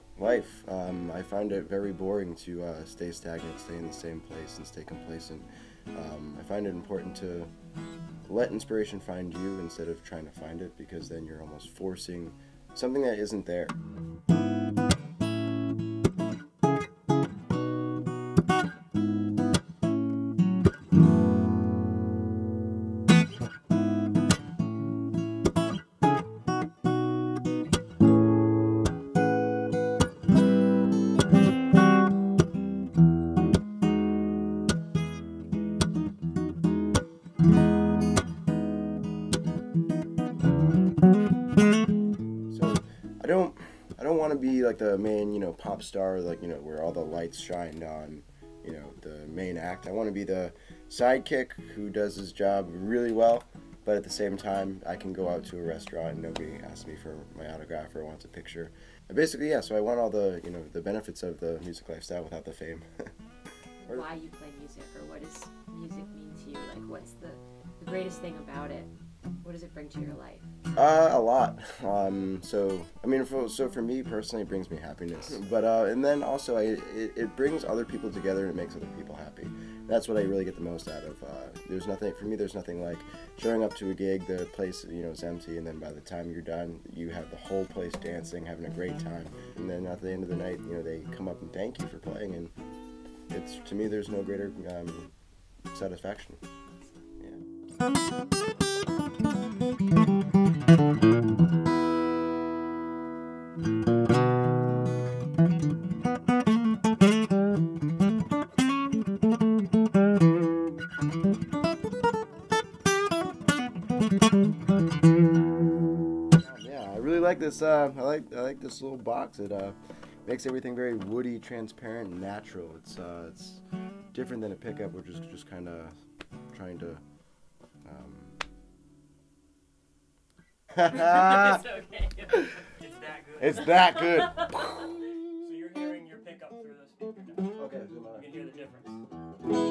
life. Um, I find it very boring to uh, stay stagnant, stay in the same place, and stay complacent. Um, I find it important to let inspiration find you instead of trying to find it, because then you're almost forcing something that isn't there. I don't want to be like the main you know pop star like you know where all the lights shined on you know the main act. I want to be the sidekick who does his job really well, but at the same time I can go out to a restaurant and nobody asks me for my autograph or wants a picture. And basically yeah, so I want all the you know the benefits of the music lifestyle without the fame. Why you play music, or what does music mean to you? Like, what's the, the greatest thing about it? What does it bring to your life? Uh, a lot. Um, so I mean, for, so for me personally, it brings me happiness. But uh, and then also, I, it, it brings other people together and it makes other people happy. That's what I really get the most out of. Uh, there's nothing for me. There's nothing like showing up to a gig, the place you know is empty, and then by the time you're done, you have the whole place dancing, having a great time, and then at the end of the night, you know they come up and thank you for playing, and it's to me, there's no greater um, satisfaction. Yeah. Like this. Uh, I like I like this little box. It uh, makes everything very woody, transparent, and natural. It's uh, it's different than a pickup, which is just kind of trying to. Um... it's that good. So you're hearing your pickup through the speaker now. okay, You can hear the difference.